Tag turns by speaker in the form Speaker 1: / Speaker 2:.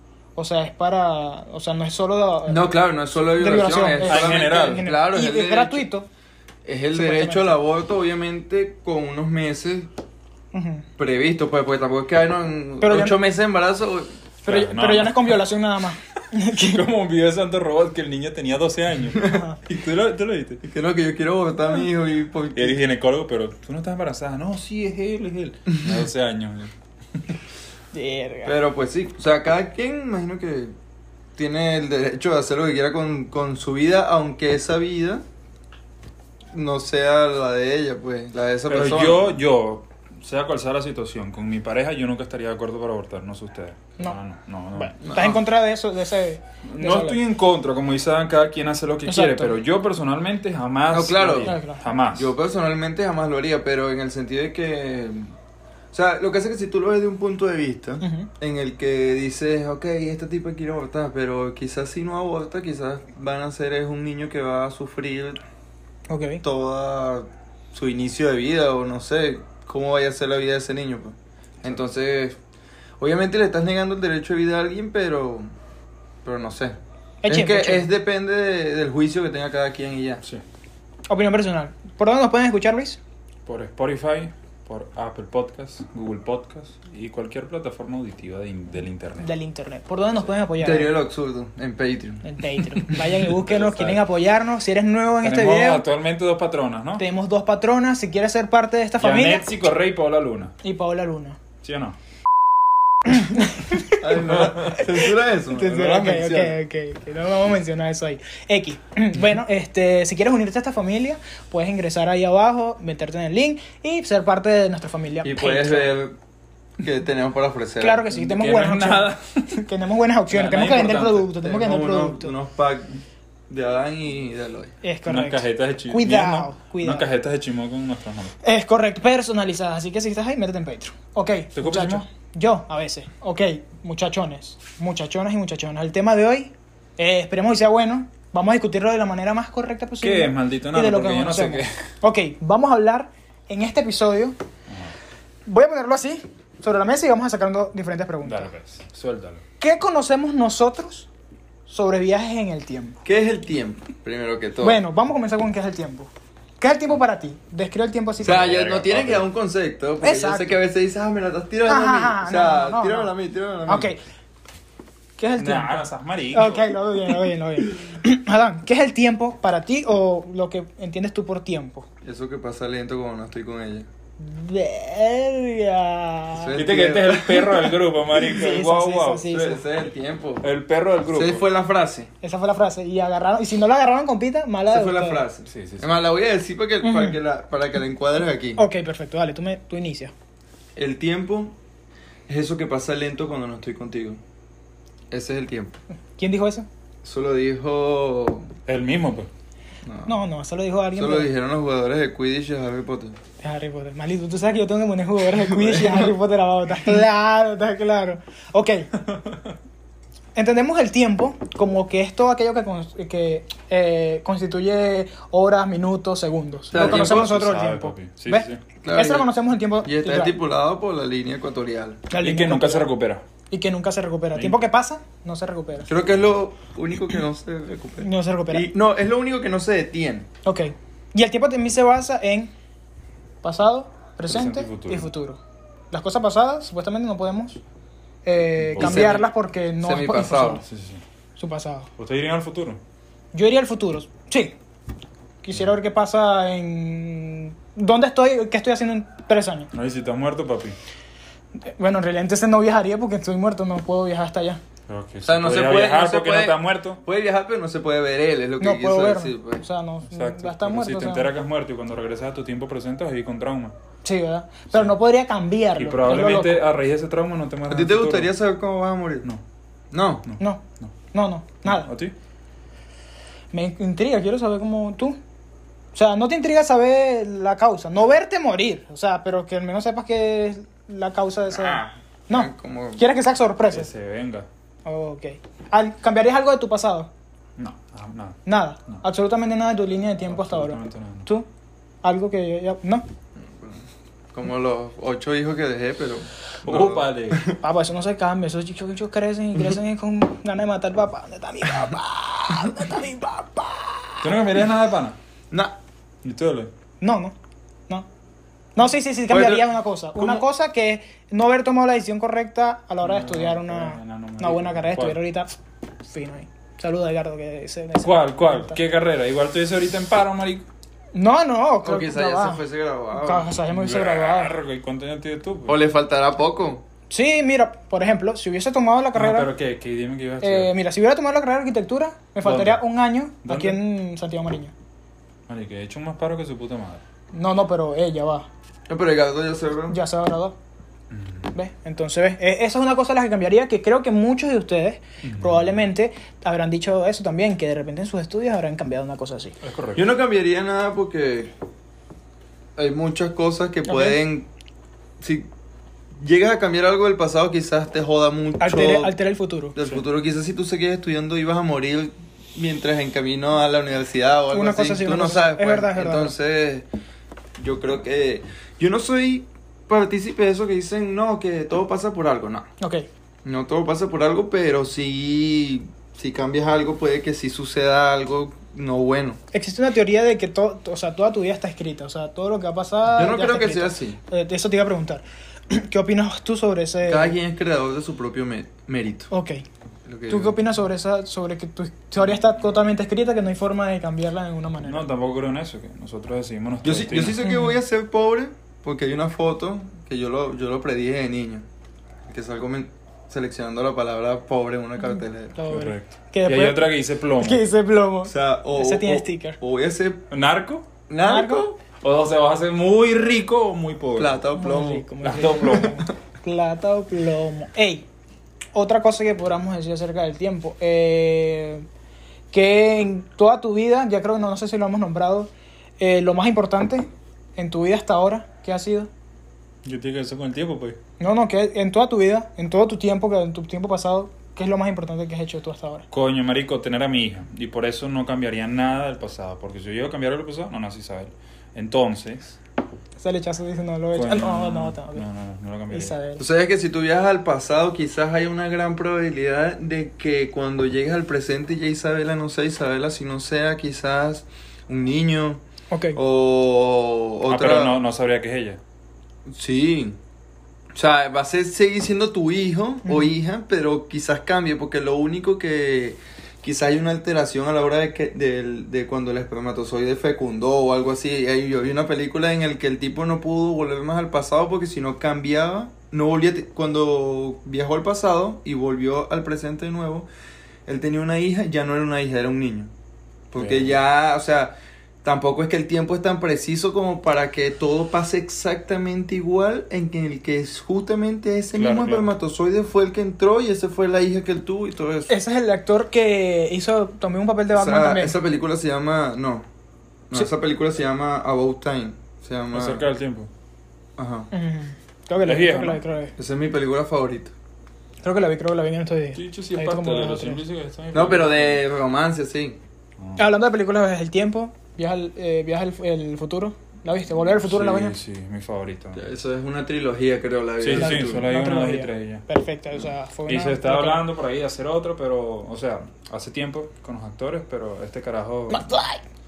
Speaker 1: o sea, es para. O sea, no es solo. de-
Speaker 2: No, claro, no es solo
Speaker 1: de
Speaker 2: violación.
Speaker 1: violación, es-
Speaker 2: es
Speaker 3: Ah, en
Speaker 2: solamente-
Speaker 3: general.
Speaker 2: Claro,
Speaker 1: y
Speaker 2: es
Speaker 1: es
Speaker 2: el derecho-
Speaker 1: gratuito.
Speaker 2: Es el
Speaker 1: Supuestamente.
Speaker 2: derecho al aborto, obviamente, con unos meses
Speaker 1: Ujú.
Speaker 2: previstos, pues, pues tampoco es que hay no, en
Speaker 1: Pero ya
Speaker 2: ocho
Speaker 1: no-
Speaker 2: meses de embarazo.
Speaker 1: Pero,
Speaker 3: Claro, no,
Speaker 1: pero ya
Speaker 3: no.
Speaker 1: no es con violación nada más.
Speaker 3: Como un video de Santo Robot que el niño tenía 12 años.
Speaker 1: Ajá.
Speaker 3: y tú lo, tú lo viste.
Speaker 2: Que no, que yo quiero abortar a mi hijo y por
Speaker 3: Y el ginecólogo, pero tú no estás embarazada. No, sí, es él, es él. Tenía 12 años.
Speaker 1: Verga.
Speaker 2: Pero pues sí, o sea, cada quien imagino que tiene el derecho de hacer lo que quiera con, con su vida, aunque esa vida no sea la de ella, pues, la de esa
Speaker 3: Pero
Speaker 2: persona.
Speaker 3: yo, yo, sea cual sea la situación, con mi pareja yo nunca estaría de acuerdo para abortar, no sé ustedes.
Speaker 1: No.
Speaker 3: no, no. no, no.
Speaker 1: Bueno,
Speaker 2: No.
Speaker 1: ¿Estás en contra de eso? De ese, de
Speaker 3: No
Speaker 1: esa
Speaker 3: estoy
Speaker 1: ley?
Speaker 3: en contra, como dice Adán, cada quien hace lo que
Speaker 1: Exacto.
Speaker 3: quiere, pero yo personalmente jamás.
Speaker 2: No, claro.
Speaker 3: lo haría.
Speaker 1: Claro, claro.
Speaker 3: Jamás.
Speaker 2: Yo personalmente jamás lo haría, pero en el sentido de que... O sea, lo que hace que si tú lo ves de un punto de vista
Speaker 1: Ujú.
Speaker 2: en el que dices, ok, este tipo quiere abortar, pero quizás si no aborta, quizás van a ser es un niño que va a sufrir
Speaker 1: Ok.
Speaker 2: toda su inicio de vida o no sé cómo vaya a ser la vida de ese niño. pues. Entonces, obviamente le estás negando el derecho de vida a alguien, pero pero no sé.
Speaker 1: Es
Speaker 2: Es,
Speaker 1: chévere, es
Speaker 2: que
Speaker 1: chévere.
Speaker 2: es depende de- del juicio que tenga cada quien y ya.
Speaker 3: Sí.
Speaker 1: Opinión personal. ¿Por dónde nos pueden escuchar, Luis?
Speaker 3: Por Spotify, por Apple Podcast, Google Podcast y cualquier plataforma auditiva de in- del internet.
Speaker 1: del internet. ¿Por dónde nos pueden apoyar?
Speaker 2: Interior lo absurdo en Patreon.
Speaker 1: En Patreon. Vayan y búsquenos, quieren apoyarnos. Si eres nuevo en este
Speaker 3: Tenemos
Speaker 1: video,
Speaker 3: actualmente dos patronas, ¿no?
Speaker 1: tenemos dos patronas. Si quieres ser parte de esta familia,
Speaker 3: Janet Correa y Paola Luna.
Speaker 1: y Paola Luna.
Speaker 3: ¿Sí o no?
Speaker 2: Ay, no, censura eso. man, no la
Speaker 1: Ok,
Speaker 2: menciones.
Speaker 1: ok, ok, ok. No vamos a mencionar eso ahí. X. Bueno, este, si quieres unirte a esta familia, puedes ingresar ahí abajo, meterte en el link y ser parte de nuestra familia.
Speaker 2: Y puedes
Speaker 1: Patreon.
Speaker 2: ver que tenemos para ofrecer.
Speaker 1: Claro que sí, tenemos
Speaker 3: Que
Speaker 1: buenas
Speaker 3: no es
Speaker 1: opciones.
Speaker 3: nada.
Speaker 1: Tenemos buenas opciones.
Speaker 3: Nada, nada
Speaker 1: tenemos que vender
Speaker 3: importante.
Speaker 1: producto, tenemos que vender
Speaker 2: unos,
Speaker 1: producto.
Speaker 2: unos packs de Adán y de Aloy.
Speaker 1: Es
Speaker 3: Unas
Speaker 1: correcto.
Speaker 3: cajetas de chimo.
Speaker 1: Cuidado,
Speaker 3: Mira, no,
Speaker 1: cuidado.
Speaker 3: Unas cajetas de chimo con nuestros nombres.
Speaker 1: Es correcto, personalizadas. Así que si estás ahí, métete en Patreon. Ok,
Speaker 3: ¿Te ocupas,
Speaker 1: muchachos.
Speaker 3: Chimo?
Speaker 1: Yo, a veces. Ok, muchachones. Muchachonas y muchachonas. El tema de hoy, eh, esperemos que sea bueno. Vamos a discutirlo de la manera más correcta posible.
Speaker 3: ¿Qué es, maldito
Speaker 1: y
Speaker 3: nano?
Speaker 1: de lo que
Speaker 3: Porque yo no sé
Speaker 1: conocemos. Ok, vamos a hablar en este episodio. Voy a ponerlo así, sobre la mesa y vamos a sacando diferentes preguntas.
Speaker 3: Dale, pues. Suéltalo.
Speaker 1: ¿Qué conocemos nosotros sobre viajes en el tiempo?
Speaker 2: ¿Qué es el tiempo? Primero que todo.
Speaker 1: Bueno, vamos a comenzar con qué es el tiempo. ¿Qué es el tiempo para ti? Describe el tiempo así.
Speaker 2: O sea,
Speaker 1: para ti.
Speaker 2: ya
Speaker 3: Verga,
Speaker 2: no tiene
Speaker 3: papi.
Speaker 2: que dar un concepto. Porque
Speaker 1: Exacto.
Speaker 2: yo sé que a veces dices, ah, me la estás tirando
Speaker 1: Ajá,
Speaker 2: a mí. O sea,
Speaker 1: no, no, no,
Speaker 2: tíramela
Speaker 1: no.
Speaker 2: a mí, tíramela a mí.
Speaker 1: Ok. ¿Qué es el tiempo?
Speaker 3: Nah, no seas marico.
Speaker 1: Ok, lo veo bien, lo veo bien, lo veo bien. Adán, ¿qué es el tiempo para ti o lo que entiendes tú por tiempo?
Speaker 2: Eso que pasa lento cuando no estoy con ella.
Speaker 1: Verga.
Speaker 2: Soy-
Speaker 3: Viste que este es el perro del grupo, marico.
Speaker 1: Sí, sí,
Speaker 3: wow,
Speaker 1: sí,
Speaker 3: wow.
Speaker 1: sí, sí.
Speaker 2: Ese ese es el tiempo.
Speaker 3: El perro del grupo.
Speaker 2: Esa fue la frase.
Speaker 1: Esa fue la frase. Y agarraron, y si no la agarraron con pita, mala
Speaker 2: Esa
Speaker 1: de
Speaker 2: fue la
Speaker 1: ustedes.
Speaker 2: frase.
Speaker 3: Sí, sí, sí.
Speaker 2: Además, la voy a decir para que, para
Speaker 1: Ujú.
Speaker 2: que, la, para que la encuadres aquí.
Speaker 1: Ok, perfecto, dale, tú, me, tú inicias.
Speaker 2: El tiempo es eso que pasa lento cuando no estoy contigo. Ese es el tiempo.
Speaker 1: ¿Quién dijo eso?
Speaker 2: Eso lo dijo.
Speaker 3: El mismo, pues.
Speaker 1: No, no, eso lo dijo alguien.
Speaker 2: Eso lo
Speaker 1: pero-
Speaker 2: dijeron los jugadores de Quidditch de Harry Potter.
Speaker 1: de Harry Potter. Malito, tú sabes que yo tengo que poner jugadores de Quidditch y Harry Potter abajo. Está claro, está claro. Ok. Entendemos el tiempo como que es todo aquello que, cons- que eh, constituye horas, minutos, segundos.
Speaker 2: O sea,
Speaker 1: lo
Speaker 2: el tiempo
Speaker 1: conocemos nosotros el
Speaker 3: sabe,
Speaker 1: tiempo.
Speaker 3: papi. Sí,
Speaker 1: ¿Ves?
Speaker 3: sí,
Speaker 2: Claro,
Speaker 1: Eso lo
Speaker 2: y-
Speaker 1: conocemos el tiempo.
Speaker 2: Y este está
Speaker 1: literal.
Speaker 2: estipulado por la línea ecuatorial.
Speaker 1: La
Speaker 3: Y
Speaker 1: línea
Speaker 3: que nunca
Speaker 1: ecuatorial.
Speaker 3: se recupera.
Speaker 1: Y que nunca se recupera.
Speaker 3: Sí.
Speaker 1: Tiempo que pasa, no se recupera.
Speaker 2: Creo que es lo único que no se recupera.
Speaker 1: No se recupera.
Speaker 2: Y- no, es lo único que no se detiene.
Speaker 1: Ok. Y el tiempo también se basa en pasado, presente,
Speaker 3: Presente y futuro.
Speaker 1: y futuro. Las cosas pasadas, supuestamente, no podemos eh,
Speaker 3: Y
Speaker 1: cambiarlas
Speaker 2: semi-
Speaker 1: porque no es
Speaker 2: semipasado.
Speaker 1: posible.
Speaker 3: Sí, sí, sí.
Speaker 1: su pasado.
Speaker 3: ¿Ustedes irían al futuro?
Speaker 1: Yo iría al futuro. Sí. Quisiera ver qué pasa en... ¿Dónde estoy? ¿Qué estoy haciendo en tres años?
Speaker 3: No, y si estás muerto, papi.
Speaker 1: Eh, Bueno, en realidad entonces no viajaría porque estoy muerto, no puedo viajar hasta allá.
Speaker 3: Creo que
Speaker 2: O sea, no se
Speaker 3: podría
Speaker 2: puede-
Speaker 3: viajar
Speaker 2: no se
Speaker 3: porque no
Speaker 2: puede-
Speaker 3: estás muerto.
Speaker 2: Puede viajar, pero no se puede ver él, es lo que
Speaker 1: No
Speaker 2: quiso
Speaker 1: puedo verme.
Speaker 2: decir. pues.
Speaker 1: O sea, no,
Speaker 3: Exacto.
Speaker 1: ya está
Speaker 3: Porque
Speaker 1: muerto.
Speaker 3: Si
Speaker 1: o
Speaker 3: te
Speaker 1: sea.
Speaker 3: enteras que has muerto y cuando regresas a tu tiempo presente vas a vivir con trauma.
Speaker 1: Sí, ¿verdad? Pero no podría cambiarlo.
Speaker 3: Y
Speaker 1: es lo
Speaker 3: probablemente
Speaker 1: loco.
Speaker 3: a raíz de ese trauma no te mueras.
Speaker 2: ¿A
Speaker 3: en
Speaker 2: ti
Speaker 3: el
Speaker 2: te
Speaker 3: futuro.
Speaker 2: gustaría saber cómo vas a morir?
Speaker 3: No.
Speaker 2: No.
Speaker 3: No.
Speaker 1: No,
Speaker 3: No.
Speaker 1: no, no, nada.
Speaker 3: ¿A ti?
Speaker 1: Me intriga, quiero saber cómo tú. O sea, no te intriga saber la causa. No verte morir. O sea, pero que al menos sepas que es la causa de esa.
Speaker 2: Ah,
Speaker 1: no.
Speaker 2: ah, como-
Speaker 1: Quieres que sea sorpresa.
Speaker 3: Que se venga.
Speaker 1: Ok. Al- ¿Cambiarías algo de tu pasado?
Speaker 3: No, nada, Ah, nada.
Speaker 1: Nada.
Speaker 3: No.
Speaker 1: Absolutamente nada de tu línea de tiempo hasta ahora.
Speaker 3: Absolutamente nada.
Speaker 1: ¿Tú? Algo que ya- No.
Speaker 2: Como los ocho hijos que dejé, pero.
Speaker 3: Úpale.
Speaker 1: Ah, pues eso no se cambia. Esos chichos bichos crecen y crecen y con ganas de matar al papá. ¿Dónde está mi papá? ¿Dónde está mi papá?
Speaker 3: ¿Tú no cambiarías nada de pana?
Speaker 2: No.
Speaker 3: ¿Y tú, Ale?
Speaker 1: No, no. No. No, sí, sí,
Speaker 3: Pues,
Speaker 1: sí,
Speaker 2: Oye,
Speaker 1: cambiaría
Speaker 2: pero-
Speaker 1: una cosa.
Speaker 2: ¿cómo?
Speaker 1: Una cosa que es no haber tomado la decisión correcta a la hora de
Speaker 3: No,
Speaker 1: estudiar una,
Speaker 3: bueno, no, no,
Speaker 1: una
Speaker 3: marico.
Speaker 1: buena carrera.
Speaker 3: ¿Cuál?
Speaker 1: Estuviera ahorita pff, fino ahí. Saludos, Edgardo, que se... se-
Speaker 3: ¿Cuál, cuál?
Speaker 1: ahorita.
Speaker 3: ¿Qué carrera? Igual tú dices ahorita en paro, marico.
Speaker 1: No, no, creo
Speaker 2: O
Speaker 1: que
Speaker 2: quizás
Speaker 1: no
Speaker 2: ya
Speaker 1: va.
Speaker 2: se fuese grabado.
Speaker 1: Quizás ya me hubiese graduado.
Speaker 3: Verga, ¿Y cuántos años tienes tú? pues?
Speaker 2: O le faltará poco.
Speaker 1: Sí, mira, por ejemplo, si hubiese tomado la
Speaker 3: No,
Speaker 1: carrera...
Speaker 3: Ah, pero ¿qué? ¿Qué? Dime que ibas a
Speaker 1: eh,
Speaker 3: estudiar.
Speaker 1: mira, si hubiera tomado la carrera de arquitectura, me faltaría
Speaker 3: ¿Dónde?
Speaker 1: un año
Speaker 3: ¿Dónde?
Speaker 1: aquí en Santiago Mariño.
Speaker 3: Marico, he hecho más paro que su puta madre.
Speaker 1: No, no, pero ella va.
Speaker 2: No, pero el gato ya se grabó.
Speaker 1: Ya se ha graduado.
Speaker 2: Mm.
Speaker 1: ¿Ves? Entonces, ¿ves? E- Esa es una cosa de las que cambiaría, que creo que muchos de ustedes probablemente habrán dicho eso también, que de repente en sus estudios habrán cambiado una cosa así.
Speaker 3: Es correcto.
Speaker 2: Yo no cambiaría nada porque hay muchas cosas que pueden. Si llegas a cambiar algo del pasado, quizás te joda mucho.
Speaker 1: Altera, altera el futuro.
Speaker 2: Del futuro, quizás si tú seguías estudiando, ibas a morir mientras en camino a la universidad o algo
Speaker 1: Una
Speaker 2: así.
Speaker 1: cosa así,
Speaker 2: tú
Speaker 1: una
Speaker 2: no
Speaker 1: cosa-
Speaker 2: sabes. pues.
Speaker 1: es verdad, es verdad.
Speaker 2: Entonces, yo creo que. Yo no soy partícipe de eso que dicen, no, que todo pasa por algo. No.
Speaker 1: Ok.
Speaker 2: No todo pasa por algo, pero sí si cambias algo puede que sí suceda algo no bueno.
Speaker 1: Existe una teoría de que todo, o sea, toda tu vida está escrita, o sea, todo lo que ha pasado.
Speaker 2: Yo no
Speaker 1: Ah, ya
Speaker 2: creo
Speaker 1: está
Speaker 2: que sea
Speaker 1: escrito.
Speaker 2: así.
Speaker 1: Eh, de eso te iba a preguntar. ¿Qué opinas tú sobre ese?
Speaker 2: Cada quien es creador de su propio mé- mérito.
Speaker 1: Ok.
Speaker 2: Lo que
Speaker 1: Oh, ¿Tú
Speaker 2: yo-
Speaker 1: qué opinas sobre esa, sobre que tu historia está totalmente escrita, que no hay forma de cambiarla de ninguna manera?
Speaker 3: No, tampoco creo en eso, que nosotros decidimos nuestro
Speaker 2: Yo sí, yo sí
Speaker 3: destino.
Speaker 2: sé que voy a ser pobre porque hay una foto que yo lo, yo lo predije de niño. Que salgo men- seleccionando la palabra pobre en una cartelera.
Speaker 1: Lo veré.
Speaker 3: Correcto.
Speaker 1: Que
Speaker 3: Y hay
Speaker 1: después-
Speaker 3: otra que dice plomo.
Speaker 1: Que dice plomo.
Speaker 2: O sea, o,
Speaker 1: Ese tiene
Speaker 2: o-
Speaker 1: sticker.
Speaker 2: o voy a ser
Speaker 3: ¿Narco?
Speaker 2: narco,
Speaker 3: O se va a hacer muy rico o muy pobre.
Speaker 2: plata o
Speaker 1: Muy
Speaker 2: plomo.
Speaker 1: rico, muy
Speaker 3: Plata
Speaker 1: rico.
Speaker 3: o plomo.
Speaker 1: Plata o plomo. Ey, otra cosa que podamos decir acerca del tiempo. eh, que en toda tu vida, ya creo que no, no sé si lo hemos nombrado, eh, lo más importante en tu vida hasta ahora, ¿qué ha sido?
Speaker 3: Yo tengo que eso con el tiempo, pues.
Speaker 1: No, no, que en toda tu vida, en todo tu tiempo, que en tu tiempo pasado, ¿qué es lo más importante que has hecho tú hasta ahora?
Speaker 3: Coño, marico, tener a mi hija. Y por eso no cambiaría nada del pasado. Porque si yo llego a cambiar algo del pasado, no nací Isabel. Entonces.
Speaker 1: Se le echazo dice, no lo he hecho.
Speaker 3: coño,
Speaker 1: no, no,
Speaker 3: no,
Speaker 1: no,
Speaker 3: no, no, no lo cambiaría.
Speaker 1: Isabel.
Speaker 2: Tú sabes que si tú viajas al pasado, quizás hay una gran probabilidad de que cuando llegues al presente ya Isabela no sea Isabela, sino sea quizás un niño
Speaker 1: Ok.
Speaker 2: o
Speaker 3: Ah,
Speaker 2: otra.
Speaker 3: pero no, no sabría que es ella.
Speaker 2: Sí. O sea, va a ser, seguir siendo tu hijo
Speaker 1: Ujú.
Speaker 2: o hija, pero quizás cambie, porque lo único que quizás hay una alteración a la hora de, que, del- de cuando el espermatozoide fecundó o algo así. Hay- Yo vi una película en el que el tipo no pudo volver más al pasado porque si no cambiaba, no volvía, te- cuando viajó al pasado y volvió al presente de nuevo, él tenía una hija, ya no era una hija, era un niño. Porque
Speaker 3: Bien.
Speaker 2: ya, o sea, Tampoco es que el tiempo es tan preciso como para que todo pase exactamente igual en que el que es justamente ese
Speaker 3: Claro,
Speaker 2: mismo
Speaker 3: claro.
Speaker 2: espermatozoide fue el que entró y esa fue la hija que él tuvo y todo eso.
Speaker 1: Ese es el actor que hizo también un papel de
Speaker 2: O
Speaker 1: Batman
Speaker 2: sea,
Speaker 1: también.
Speaker 2: esa película se llama... No. No,
Speaker 1: Sí.
Speaker 2: esa película se llama About Time. Se llama...
Speaker 3: Acerca del tiempo.
Speaker 2: Ajá.
Speaker 1: Ujú. Creo que la
Speaker 3: Es
Speaker 1: vi, creo
Speaker 3: viejo,
Speaker 1: que la vi,
Speaker 3: ¿no?
Speaker 1: creo que la vi.
Speaker 2: Esa es mi película favorita.
Speaker 1: Creo que la vi, creo que la vi en estos días.
Speaker 3: Chicho, sí,
Speaker 1: La he
Speaker 3: es
Speaker 1: visto como
Speaker 3: pastelero,
Speaker 1: dos o
Speaker 3: siempre
Speaker 1: tres.
Speaker 3: dice que está bien.
Speaker 2: No, pero de romance, sí.
Speaker 3: No.
Speaker 1: Hablando de películas del tiempo, viaja al, eh, viaja al el futuro. ¿La viste? ¿Volver al futuro la
Speaker 3: Sí,
Speaker 1: viste?
Speaker 3: sí, mi favorito.
Speaker 2: Eso es una trilogía, creo, la
Speaker 3: Sí,
Speaker 2: vida.
Speaker 3: sí,
Speaker 2: Tú.
Speaker 3: solo hay
Speaker 1: Una
Speaker 3: una, dos y
Speaker 1: trilogía.
Speaker 3: tres y ya.
Speaker 1: Perfecto, o sea, fue
Speaker 3: Y
Speaker 1: una-
Speaker 3: se está
Speaker 1: creo que-
Speaker 3: hablando por ahí de hacer otro, pero, o sea, hace tiempo con los actores, pero este carajo. McFly.